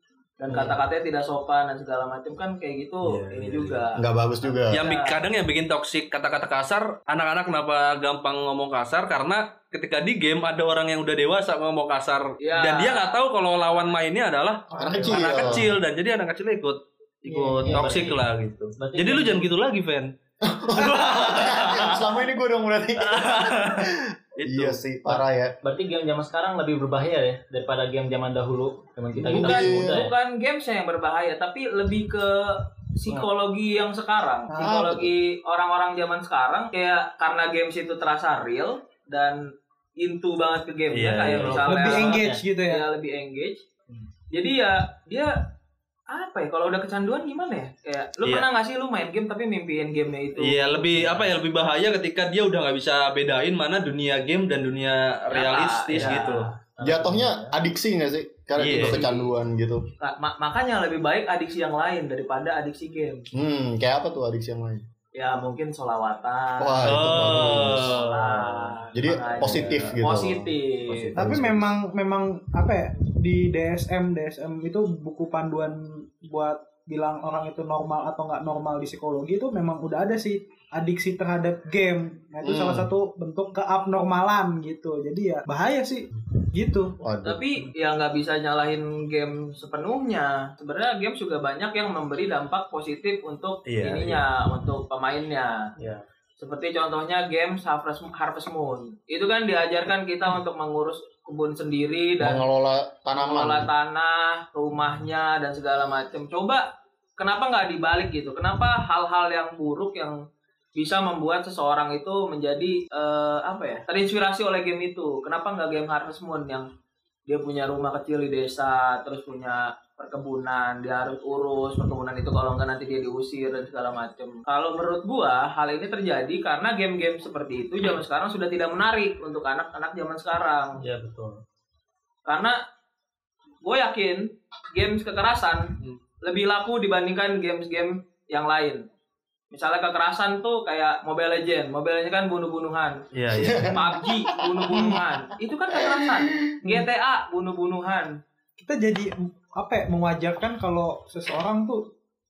Dan kata-katanya tidak sopan dan segala macam kan kayak gitu. Iya, ini iya, juga. Nggak bagus juga. yang bi- Ya. kadang yang bikin toksik kata-kata kasar anak-anak kenapa gampang ngomong kasar karena ketika di game ada orang yang udah dewasa ngomong kasar Ya. dan dia nggak tahu kalau lawan mainnya adalah Anak kecil. Iya, anak kecil dan jadi anak kecil ikut ikut Iya, toksik berarti- lah gitu berarti jadi lu jangan gitu lagi Fen Selama ini gue dong berarti. Itu. Iya sih, parah ya. Berarti game zaman sekarang lebih berbahaya ya daripada game zaman dahulu. Zaman kita kita Bukan. masih muda ya. Bukan gamesnya yang berbahaya, tapi lebih ke psikologi yang sekarang, Ah, psikologi orang-orang zaman sekarang kayak karena games itu terasa real dan into banget ke game Iya, kayak iya. Hmm. misalnya lebih Soalnya- engage gitu ya. ya lebih engage. Jadi ya dia apa ya kalau udah kecanduan gimana ya? Kayak lu Iya. pernah nggak sih lu main game tapi mimpiin gamenya itu? Iya lebih apa ya lebih bahaya ketika dia udah nggak bisa bedain mana dunia game dan dunia realistis iya. gitu. Jatuhnya adiksi nggak sih? Karena Iya. itu kecanduan gitu. Nah, ma- makanya lebih baik adiksi yang lain daripada adiksi game. Hmm, kayak apa tuh adiksi yang lain? Ya mungkin solawatan. Wah, itu bagus. Oh. sholat, Jadi makanya. positif gitu. Positif. Positif. Iya, tapi memang memang apa ya di DSM DSM itu buku panduan buat bilang orang itu normal atau nggak normal di psikologi itu memang udah ada sih adiksi terhadap game nah itu Hmm. salah satu bentuk keabnormalan gitu jadi ya bahaya sih gitu Waduh. Tapi ya nggak bisa nyalahin game sepenuhnya. Sebenarnya game juga banyak yang memberi dampak positif untuk Iya, ininya, untuk pemainnya. Seperti contohnya game Harvest Harvest Moon. Itu kan diajarkan Hmm. kita untuk mengurus kebun sendiri dan mengelola mengelola tanaman. tanah, rumahnya dan segala macam. Coba kenapa nggak dibalik gitu? Kenapa hal-hal yang buruk yang bisa membuat seseorang itu menjadi eh, apa ya terinspirasi oleh game itu? Kenapa nggak game Harvest Moon yang dia punya rumah kecil di desa, terus punya perkebunan, dia harus urus perkebunan itu kalau nggak nanti dia diusir dan segala macam. Kalau menurut gua hal ini terjadi karena game-game seperti itu zaman sekarang sudah tidak menarik untuk anak-anak zaman sekarang Iya betul. karena gue yakin games kekerasan Hmm. lebih laku dibandingkan games-game yang lain. Misalnya kekerasan tuh kayak Mobile Legend, Mobile Legend kan bunuh-bunuhan, Iya iya. PUBG bunuh-bunuhan, itu kan kekerasan. GTA bunuh-bunuhan, kita jadi apa ya, mewajarkan kalau seseorang tuh